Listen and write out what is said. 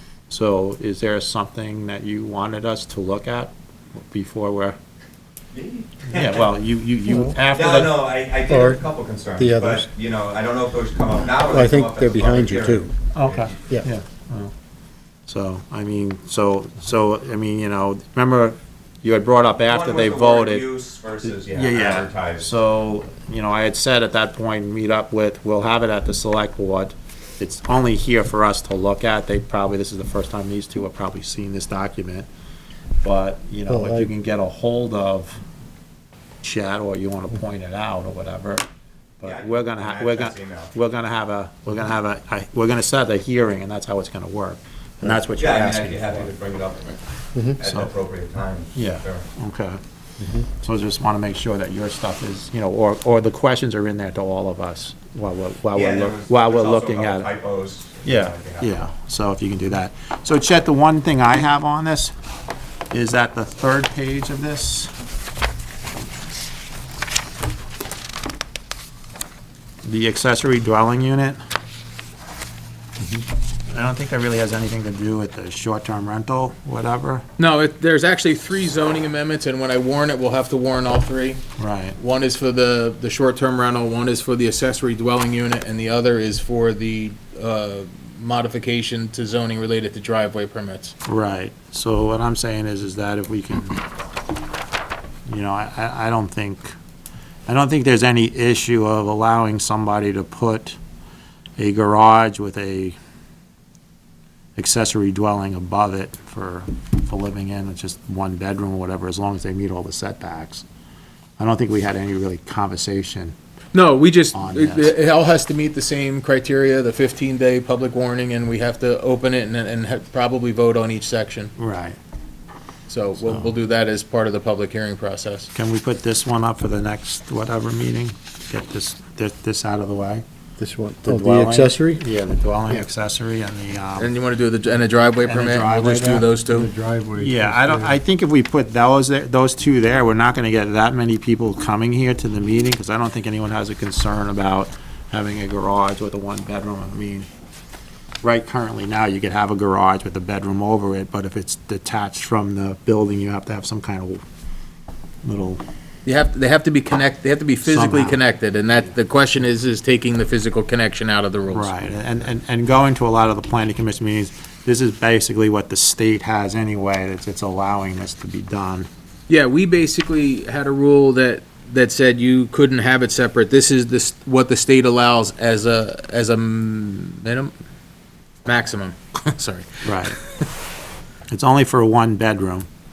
So is there something that you wanted us to look at before we're, Me? yeah, well, you, you, you, after No, the, no, I, I did Or have a couple concerns, the but, others. you know, I don't know if those come up now or Well, I they come think up at they're the behind public you, hearing. too. okay, Yeah. yeah. well, So, I mean, so, so, I mean, you know, remember, you had brought up after One they was the word voted. Use versus, yeah, Yeah, yeah. advertised. So, you know, I had said at that point, meet up with, we'll have it at the select board. It's only here for us to look at. They probably, this is the first time these two have probably seen this document. But, you know, Well, if I- you can get a hold of Chad or you want to point it out or whatever. Yeah, I- But we're gonna, ha- I- we're that's gonna, email. we're gonna have a, we're gonna have a, I- we're gonna set a hearing and that's how it's gonna work. And that's what you're Yeah, I mean, I'd asking be for. happy to bring it up Mm-hmm. at So- the appropriate time. Yeah. Sure. Okay. So I just want to make sure that your stuff is, you know, or, or the questions are in there to all of us while we're, while Yeah, we're, and there look- was- while we're there's also a looking couple at it. Typos. Yeah, I'd be happy. yeah, so if you can do that. So Chet, the one thing I have on this is that the third page of this. The accessory dwelling unit. I don't think that really has anything to do with the short-term rental, whatever. No, it, there's actually three zoning amendments, and when I warn it, we'll have to warn all three. Right. One is for the, the short-term rental, one is for the accessory dwelling unit, and the other is for the, uh, modification to zoning related to driveway permits. Right, so what I'm saying is, is that if we can, you know, I, I- I don't think, I don't think there's any issue of allowing somebody to put a garage with a accessory dwelling above it for, for living in, it's just one bedroom or whatever, as long as they meet all the setbacks. I don't think we had any really conversation. No, we just, On it, that. it all has to meet the same criteria, the fifteen-day public warning, and we have to open it and, and ha- probably vote on each section. Right. So we'll, we'll do that as part of the public hearing process. Can we put this one up for the next whatever meeting? Get this, this this out of the way? This one, The oh, the dwelling? accessory? Yeah, the dwelling accessory and the, um. And you wanna do the, and a driveway And a permit, we'll driveway just do there. those two? driveway. Yeah, I don't, I think if we put those, there- those two there, we're not gonna get that many people coming here to the meeting, because I don't think anyone has a concern about having a garage with a one-bedroom, I mean, right currently now, you could have a garage with a bedroom over it, but if it's detached from the building, you have to have some kind of little, You have, they have to be connect, they have to be physically Somehow. connected, and that, the question is, is taking the physical connection out of the rules. right, and, and, and going to a lot of the planning commission meetings, this is basically what the state has anyway, it's, it's allowing this to be done. Yeah, we basically had a rule that, that said you couldn't have it separate. This is this, what the state allows as a, as a minimum, maximum, sorry. Right. It's only for one bedroom,